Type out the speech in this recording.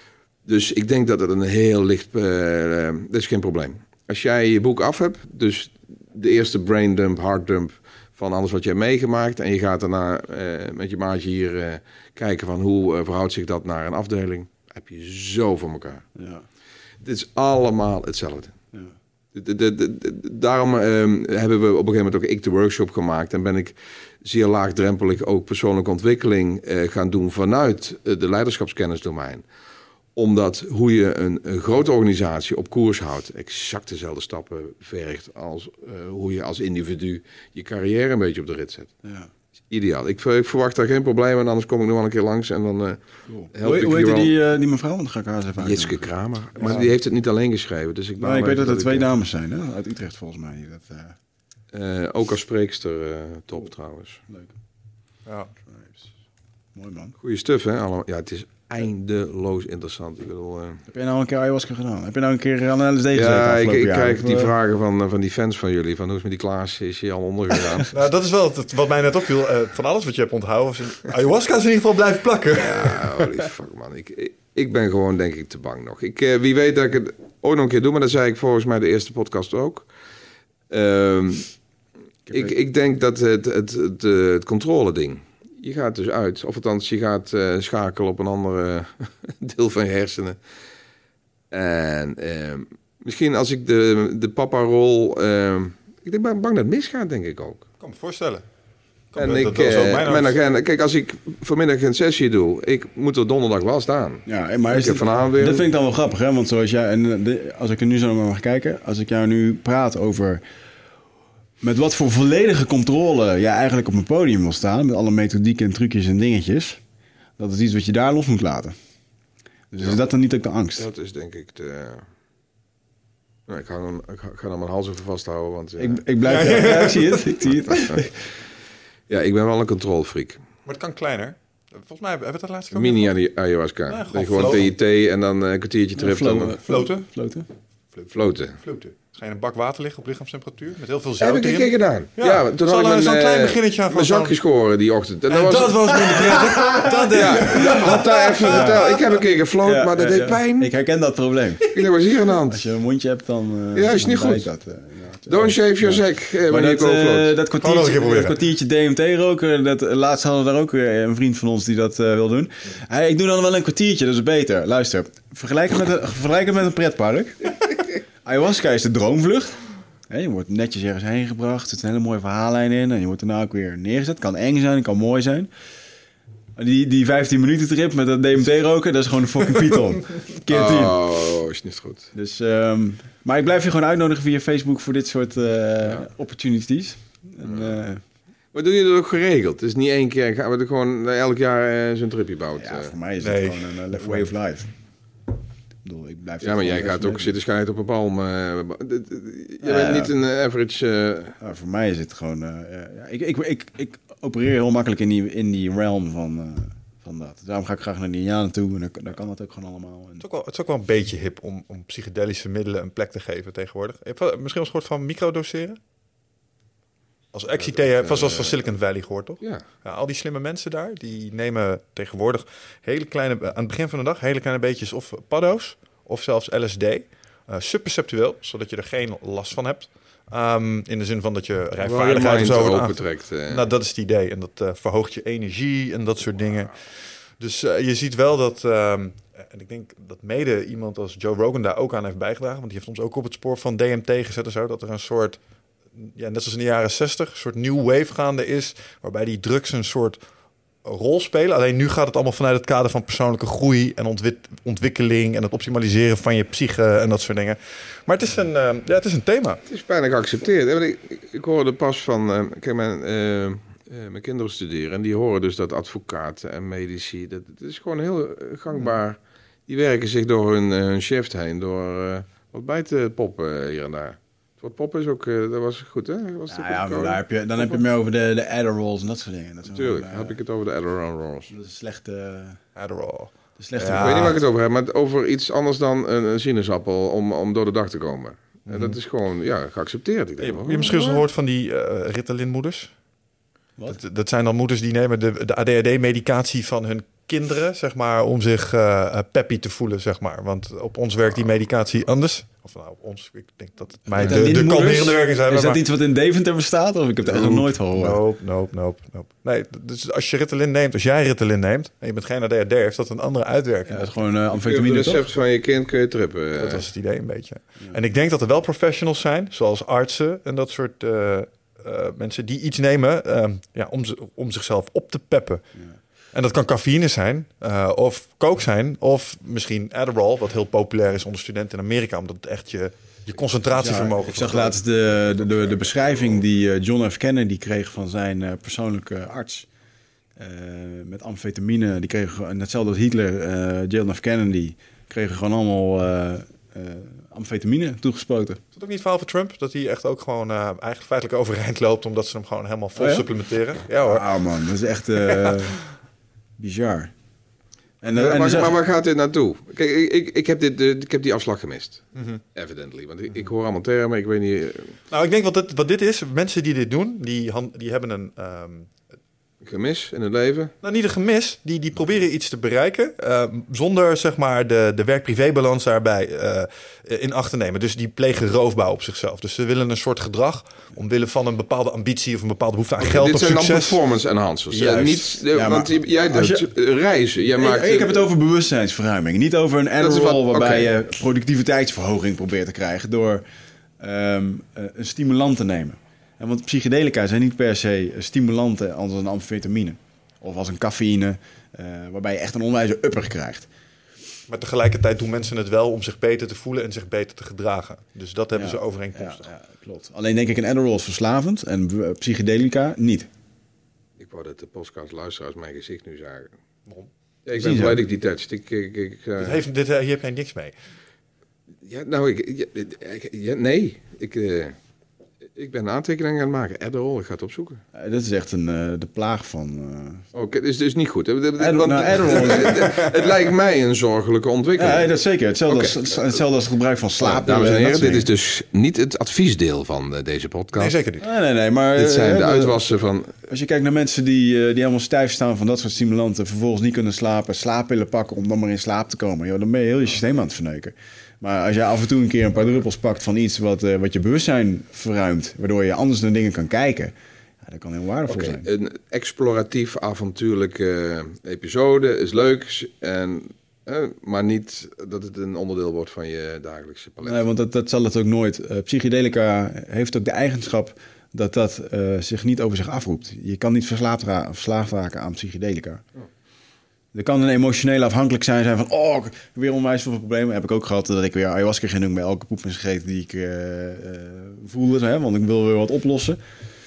Dus ik denk dat het een heel licht... Uh, dat is geen probleem. Als jij je boek af hebt, dus de eerste brain dump, heart dump van alles wat je hebt meegemaakt... en je gaat daarna met je maatje hier kijken van hoe verhoudt zich dat naar een afdeling... heb je zo voor elkaar. Ja. Het is allemaal hetzelfde. Daarom ehm, hebben we op een gegeven moment ook ik de workshop gemaakt... en ben ik zeer laagdrempelig ook persoonlijke ontwikkeling gaan doen... vanuit de leiderschapskennisdomein omdat hoe je een, grote organisatie op koers houdt, exact dezelfde stappen vergt als uh, hoe je als individu je carrière een beetje op de rit zet. Ja. Ideaal. Ik, ik, verwacht daar geen probleem en anders kom ik nog wel een keer langs en dan uh, help hoe, ik hoe heet die, uh, die mevrouw? Dan ga ik haar even Jitske Kramer. Maar die heeft het niet alleen geschreven. Dus ik, nou, ik weet dat er twee dames zijn hè? uit Utrecht volgens mij. Dat, ook als spreekster top trouwens. Leuk. Ja. Mooi man. Goeie stuff hè? Allemaal. Ja, het is eindeloos interessant. Ik bedoel, uh... Heb je nou een keer ayahuasca gedaan? Heb je nou een keer aan LSD gezeten? Ja, ik, ik krijg die vragen van, eh, van die fans van jullie. Van hoe is met die Klaas? Is hij al ondergegaan? nou, dat is wel het, wat mij net opviel. Uh, van alles wat je hebt onthouden. Ayahuasca is in ieder geval blijven plakken. ja, holy fuck man. Ik, ik, ben gewoon denk ik te bang nog. Ik, uh, wie weet dat ik het ooit nog een keer doe. Maar dat zei ik volgens mij de eerste podcast ook. Um, ik, ik denk dat het, het, het, het controle ding je gaat dus uit. Of althans, je gaat uh, schakelen op een andere deel van je hersenen. En uh, misschien als ik de, de papa-rol... Uh, ik denk, ben bang dat het misgaat, denk ik ook. Ik kan me voorstellen. en ik, dat mijn, mijn agenda, kijk, als ik vanmiddag een sessie doe, ik moet er donderdag wel staan. Ja, maar is vanavond weer... Dat vind ik dan wel grappig, hè? Want zoals jij, en als ik er nu zo naar mag kijken, als ik jou nu praat over met wat voor volledige controle jij eigenlijk op een podium wil staan. Met alle methodieken en trucjes en dingetjes. Dat is iets wat je daar los moet laten. Dus is dat dan niet ook de angst? Dat is denk ik de... Nou, ik, ga hem, ik ga hem mijn hals even vasthouden, want... Ja. Ik, ik blijf... Ja, ja, ik zie het, ik zie het. ja, ik ben wel een controlfreak. Maar het kan kleiner. Volgens mij hebben we het laatste Mini ayahuasca. Ja, gewoon, gewoon TIT en dan een kwartiertje terug. floten. Floten. Floten. Floten. Ga je een bak water liggen op lichaamstemperatuur met heel veel zout Heb ik een keer gedaan. Ja, ja toen had ik mijn, zo'n klein beginnetje aan mijn zakje scoren die ochtend. En, en dat was, dat was minder prettig. dat ja, had daar even verteld. Ik heb een keer gefloten, ja, maar dat deed pijn. Ik herken dat probleem. Ik dacht, wat is hier aan de hand? Als je een mondje hebt, dan... Uh, ja, is niet goed. Dat, uh, Don't shave your sack. maar dat, uh, dat, kwartiertje, dat kwartiertje DMT roken, dat, laatst hadden we daar ook een vriend van ons die dat wil doen. Hey, ik doe dan wel een kwartiertje, dat is beter. Luister, vergelijk het met een, vergelijk het met een pretpark. Ayahuasca is de droomvlucht. je wordt netjes ergens heen gebracht. Er zit een hele mooie verhaallijn in. En je wordt daarna ook weer neergezet. Kan eng zijn, kan mooi zijn. Die, die 15 minuten trip met dat DMT roken, dat is gewoon een fucking python. Keer 10. Oh, is niet goed. Dus, um, maar ik blijf je gewoon uitnodigen via Facebook voor dit soort uh, opportunities. En, uh, maar doe je dat ook geregeld? Het is niet één keer, gaan we er gewoon elk jaar uh, zo'n tripje bouwen? Ja, voor mij is het gewoon een way of life. Bedoel, ik blijf ja, maar jij gaat ook zitten schijnen op een palm. je bent niet een average... voor mij is het gewoon... ik, ik, ik, ik opereer heel makkelijk in die, in die realm van, van dat. Daarom ga ik graag naar de Indianen toe en dan, kan dat ook gewoon allemaal. Het, is ook wel, het is ook wel een beetje hip om, om psychedelische middelen een plek te geven tegenwoordig. Misschien een soort van microdoseren? Als XIT, ja, van zoals van Silicon Valley gehoord, toch? Ja. ja. Al die slimme mensen daar, die nemen tegenwoordig hele kleine, aan het begin van de dag, hele kleine beetjes of paddo's of zelfs LSD. Uh, eh, subperceptueel, zodat je er geen last van hebt. Um, in de zin van dat je rijvaardigheid en zo opentrekt. Uh. Nou, dat is het idee. En dat uh, verhoogt je energie en dat soort dingen. Dus je ziet wel dat... Um, en ik denk dat mede iemand als Joe Rogan daar ook aan heeft bijgedragen. Want die heeft ons ook op het spoor van DMT gezet en zo. Dat er een soort, ja, net als in de jaren 60, een soort new wave gaande is. Waarbij die drugs een soort rol spelen. Alleen nu gaat het allemaal vanuit het kader van persoonlijke groei en ontwikkeling en het optimaliseren van je psyche en dat soort dingen. Maar het is een, uh, ja, het is een thema. Het is bijna geaccepteerd. Ik, ik, hoorde pas van, uh, kijk, mijn, uh, mijn kinderen studeren en die horen dus dat advocaten en medici, dat, het is gewoon heel gangbaar. Die werken zich door hun, hun shift heen, door wat bij te poppen hier en daar. Wat pop is ook, uh, dat was goed, hè? Was ja, ja maar daar heb je, dan heb je meer over de, de Adderalls en dat soort dingen. Dat Natuurlijk, dan heb ik het over de Adderalls. Dat is slechte... Adderall. De slechte ja. Ik weet niet waar ik het over heb, maar over iets anders dan een, een sinaasappel om, om door de dag te komen. En mhm. dat is gewoon ja, geaccepteerd. Ik denk, je, je misschien gehoord van die uh, Ritalin-moeders? Dat, dat, zijn dan moeders die nemen de, de ADHD-medicatie van hun kinderen, zeg maar, om zich uh, peppy te voelen, zeg maar. Want op ons werkt die medicatie anders. Of nou, op ons, ik denk dat het mij de, de kalmerende werking zijn. Is dat iets wat in Deventer bestaat? Of ik heb het nog nooit gehoord? Nope, nope, nope, nope. Nee, dus als je Ritalin neemt, als jij Ritalin neemt, en je bent geen ADHD, heeft dat een andere uitwerking. Ja, dat is gewoon uh, amfetamine, recept van je kind kun je trippen. Dat was het idee een beetje. En ik denk dat er wel professionals zijn, zoals artsen en dat soort... Uh, mensen die iets nemen uh, ja, om, om zichzelf op te peppen. Ja. En dat kan cafeïne zijn, uh, of coke zijn, of misschien Adderall, wat heel populair is onder studenten in Amerika, omdat het echt je, je concentratievermogen... Ja, ik zag laatst de, de, de, de, beschrijving die eh, John F. Kennedy kreeg van zijn uh, persoonlijke arts. Uh, met amfetamine, die kregen hetzelfde als Hitler, John F. Kennedy, kregen gewoon allemaal amfetamine toegespoten. Is dat ook niet verhaal van Trump? Dat hij echt ook gewoon eigenlijk feitelijk overeind loopt... omdat ze hem gewoon helemaal vol oh supplementeren? Ja hoor. Ah man, dat is echt... Bizar. En, uh, maar, maar, waar gaat dit naartoe? Kijk, ik, ik, ik heb, dit, ik heb die afslag gemist. Mm Evidently. Want ik, ik, hoor allemaal termen, ik weet niet... Eh, nou, ik denk wat dit, wat dit is, mensen die dit doen, die, die hebben een... Um, gemis in het leven? Nou, niet een gemis. Die, die proberen iets te bereiken uh, zonder zeg maar de, de werk-privé-balans daarbij uh, in acht te nemen. Dus die plegen roofbouw op zichzelf. Dus ze willen een soort gedrag omwille van een bepaalde ambitie of een bepaalde behoefte aan geld dit of succes. Dit zijn performance enhancers. Ja, niet, ja, want jij doet je, reizen. Jij ik, maakt, ik heb het over bewustzijnsverruiming. Niet over een Adderall waarbij je productiviteitsverhoging probeert te krijgen door um, een stimulant te nemen want psychedelica zijn niet per se stimulanten als een amfetamine. Of als een cafeïne, uh, waarbij je echt een onwijze upper krijgt. Maar tegelijkertijd doen mensen het wel om zich beter te voelen en zich beter te gedragen. Dus dat hebben ze overeenkomstig. Ja, ja, klopt. Alleen denk ik een Adderall is verslavend en psychedelica niet. Ik wou dat de podcast luisteraars mijn gezicht nu zagen. Waarom? Ik ben blij dat ik die touched. Ik, ik, ik, uh... dit heeft, dit, uh, hier heb jij niks mee. Ja, nou, ik, ja, nee. Ik, uh, ik ben een aantekening aan het maken. Adderall, ik ga het opzoeken. Uh, dit is echt een, uh, de plaag van... Uh... Oké, het is dus niet goed. Adderall, Want, nou, Adderall... het, lijkt mij een zorgelijke ontwikkeling. Ja, dat zeker. Hetzelfde, okay. als, hetzelfde als het gebruik van slaap. dames en heren, dit is dus niet het adviesdeel van deze podcast. Nee, zeker niet. Nee, nee, nee. Maar, dit zijn de uitwassen van... Als je kijkt naar mensen die, die helemaal stijf staan van dat soort stimulanten... vervolgens niet kunnen slapen, slaappillen pakken om dan maar in slaap te komen... Joh, dan ben je heel je systeem aan het verneuken. Maar als je af en toe een keer een paar druppels pakt van iets wat, uh, wat je bewustzijn verruimt, waardoor je anders naar dingen kan kijken, ja, dat kan heel waardevol okay, zijn. Een exploratief, avontuurlijke episode is leuk. En maar niet dat het een onderdeel wordt van je dagelijkse palet. Nee, want dat, dat zal het ook nooit. Uh, psychedelica heeft ook de eigenschap dat dat zich niet over zich afroept. Je kan niet verslaafd, ra verslaafd raken aan psychedelica. Oh. Er kan een emotionele afhankelijk zijn, zijn van... oh, weer onwijs veel problemen. Heb ik ook gehad dat ik weer ayahuasca ging doen... bij elke poep en gegeten die ik uh, voelde. Hè, want ik wil weer wat oplossen.